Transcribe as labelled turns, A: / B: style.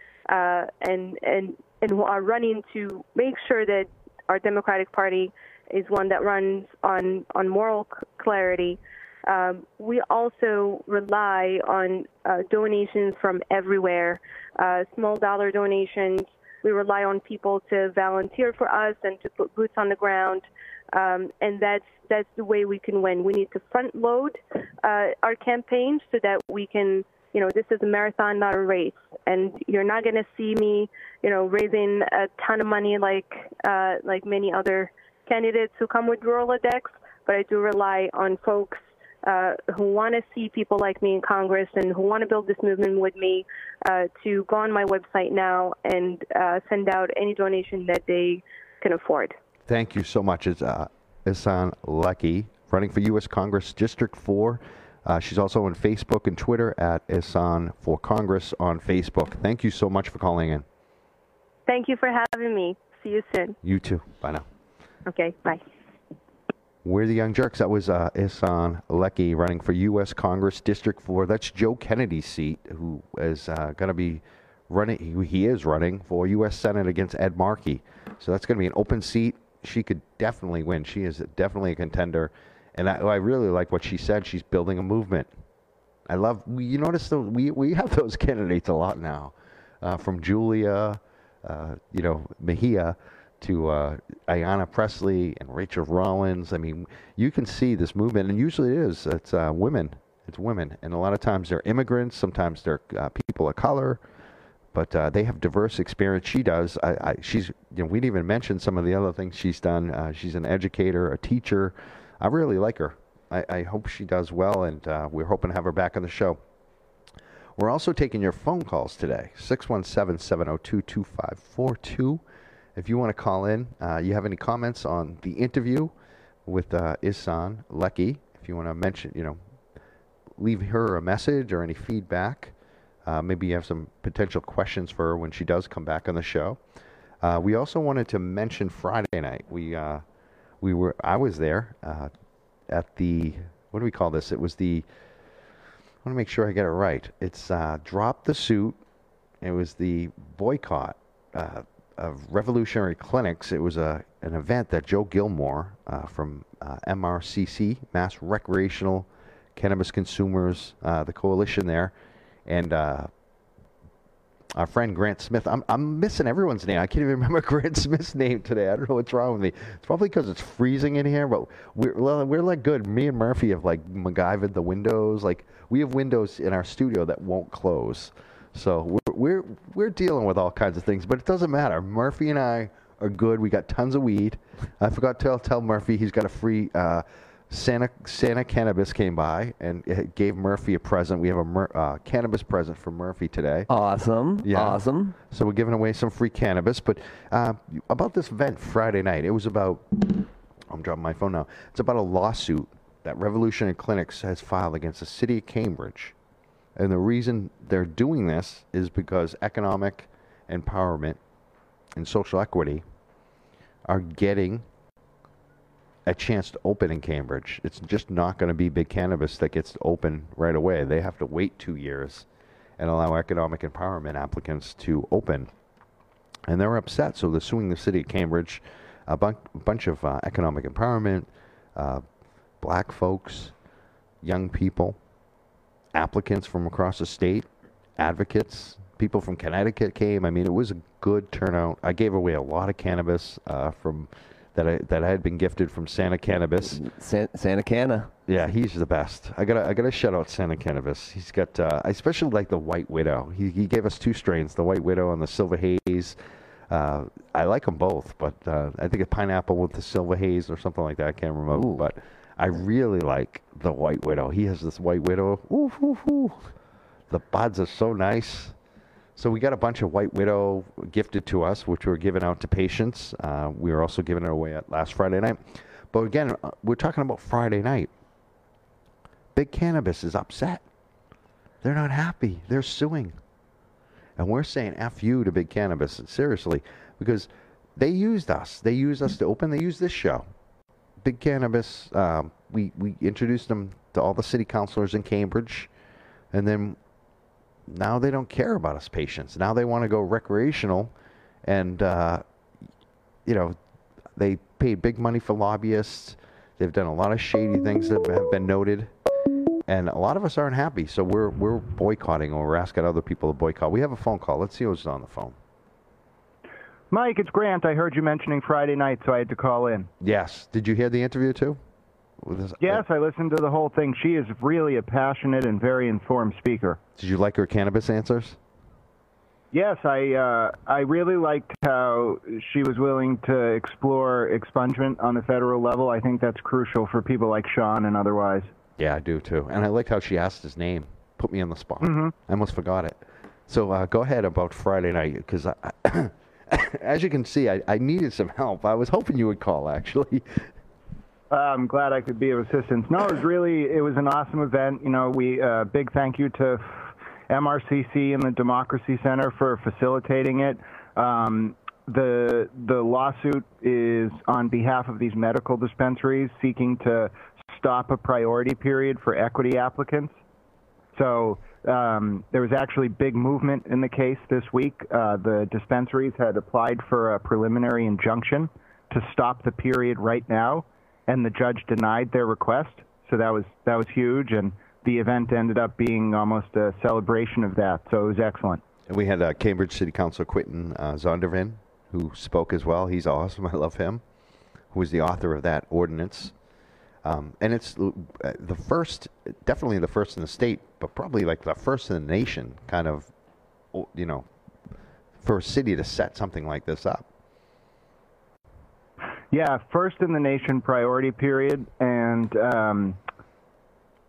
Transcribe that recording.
A: uh, and and and who are running to make sure that our Democratic Party is one that runs on on moral clarity. Um, we also rely on uh, donations from everywhere, uh, small dollar donations. We rely on people to volunteer for us and to put boots on the ground, um, and that's that's the way we can win. We need to front load uh, our campaigns so that we can, you know, this is a marathon, not a race, and you're not going to see me, you know, raising a ton of money like uh, like many other candidates who come with Rolodex, but I do rely on folks uh, who want to see people like me in Congress and who want to build this movement with me uh, to go on my website now and uh, send out any donation that they can afford.
B: Thank you so much. It's uh, Ihssane Leckey, running for U.S. Congress District 4. Uh, she's also on Facebook and Twitter at Ihssane for Congress on Facebook. Thank you so much for calling in.
A: Thank you for having me. See you soon.
B: You too. Bye now.
A: Okay, bye.
B: We're the Young Jurks. That was uh, Ihssane Leckey running for U.S. Congress District 4. That's Joe Kennedy's seat, who is uh, going to be running. He, he, is running for U.S. Senate against Ed Markey. So that's going to be an open seat. She could definitely win. She is definitely a contender. And I, I really like what she said. She's building a movement. I love, you notice, the, we, we have those candidates a lot now. Uh, from Julia, uh, you know, Mejia to uh, Ayanna Pressley and Rachael Rollins. I mean, you can see this movement, and usually it is. It's uh, women. It's women, and a lot of times they're immigrants. Sometimes they're uh, people of color, but uh, they have diverse experience. She does. I, I, she's. You know, we didn't even mention some of the other things she's done. Uh, she's an educator, a teacher. I really like her. I, I hope she does well, and uh, we're hoping to have her back on the show. We're also taking your phone calls today 617 702 2542. If you want to call in, uh, you have any comments on the interview with uh, Ihssane Leckey, if you want to mention, you know, leave her a message or any feedback. Uh, maybe you have some potential questions for her when she does come back on the show. Uh, we also wanted to mention Friday night. We uh, we were I was there uh, at the what do we call this? It was the I want to make sure I get it right. It's uh, drop the suit. It was the boycott uh, of Revolutionary Clinics. It was a an event that Joe Gilmore from MRCC, Mass Recreational Cannabis Consumers, the coalition there, and uh, our friend Grant Smith. I'm I'm missing everyone's name. I can't even remember Grant Smith's name today. I don't know what's wrong with me. It's probably because it's freezing in here. But we're we're like good. Me and Murphy have like MacGyvered the windows. Like we have windows in our studio that won't close. So we're, we're we're dealing with all kinds of things, but it doesn't matter. Murphy and I are good. We got tons of weed. I forgot to tell Murphy he's got a free uh, Santa Santa cannabis came by and gave Murphy a present. We have a Mur- uh, cannabis present for Murphy today.
C: Awesome. Yeah. Awesome.
B: So we're giving away some free cannabis. But uh, about this event Friday night, it was about. I'm dropping my phone now. It's about a lawsuit that Revolutionary Clinics has filed against the city of Cambridge and the reason they're doing this is because economic empowerment and social equity are getting a chance to open in Cambridge. It's just not going to be big cannabis that gets open right away. They have to wait two years and allow economic empowerment applicants to open. And they're upset, so they're suing the city of Cambridge, a bun- bunch of uh, economic empowerment, uh, black folks, young people applicants from across the state, advocates, people from Connecticut came. I mean, it was a good turnout. I gave away a lot of cannabis uh, from that I that I had been gifted from Santa Cannabis.
C: San, Santa Canna.
B: Yeah, he's the best. I gotta I gotta shout out Santa Cannabis. He's got uh, I especially like the White Widow. He he gave us two strains, the White Widow and the Silver Haze. Uh, I like them both, but uh, I think a pineapple with the silver haze or something like that. I can't remember, Ooh. but I really like the White Widow. He has this White Widow. Ooh, ooh, ooh. The buds are so nice. So we got a bunch of White Widow gifted to us, which were given out to patients. Uh, we were also giving it away at last Friday night. But again, uh, we're talking about Friday night. Big Cannabis is upset. They're not happy. They're suing. And we're saying F you to big cannabis, seriously, because they used us. They used us to open, they used this show. Big Cannabis, um, we, we introduced them to all the city councilors in Cambridge, and then now they don't care about us patients. Now they want to go recreational, and, uh, you know, they paid big money for lobbyists. They've done a lot of shady things that have been noted and a lot of us aren't happy. So we're we're boycotting, or we're asking other people to boycott. We have a phone call. Let's see who's on the phone.
D: Mike, it's Grant. I heard you mentioning Friday night, so I had to call in.
B: Yes. Did you hear the interview too?
D: This, yes, uh, I listened to the whole thing. She is really a passionate and very informed speaker.
B: Did you like her cannabis answers?
D: Yes, I uh, I really liked how she was willing to explore expungement on the federal level. I think that's crucial for people like Sean and otherwise.
B: Yeah, I do too. And I liked how she asked his name. Put me on the spot.
D: Mm-hmm.
B: I almost forgot it. So uh, go ahead about Friday night because as you can see, I, I needed some help. I was hoping you would call actually.
D: Uh, I'm glad I could be of assistance. No, it was really it was an awesome event. You know, we uh, big thank you to MRCC and the Democracy Center for facilitating it. Um, the the lawsuit is on behalf of these medical dispensaries seeking to stop a priority period for equity applicants. So um, there was actually big movement in the case this week. Uh, the dispensaries had applied for a preliminary injunction to stop the period right now, and the judge denied their request. So that was that was huge, and the event ended up being almost a celebration of that. So it was excellent.
B: And we had uh, Cambridge City Council Quinton uh, Zondervan, who spoke as well. He's awesome. I love him. Who was the author of that ordinance um, and it's uh, the first, definitely the first in the state, but probably like the first in the nation, kind of, you know, for a city to set something like this up.
D: Yeah, first in the nation priority period, and um,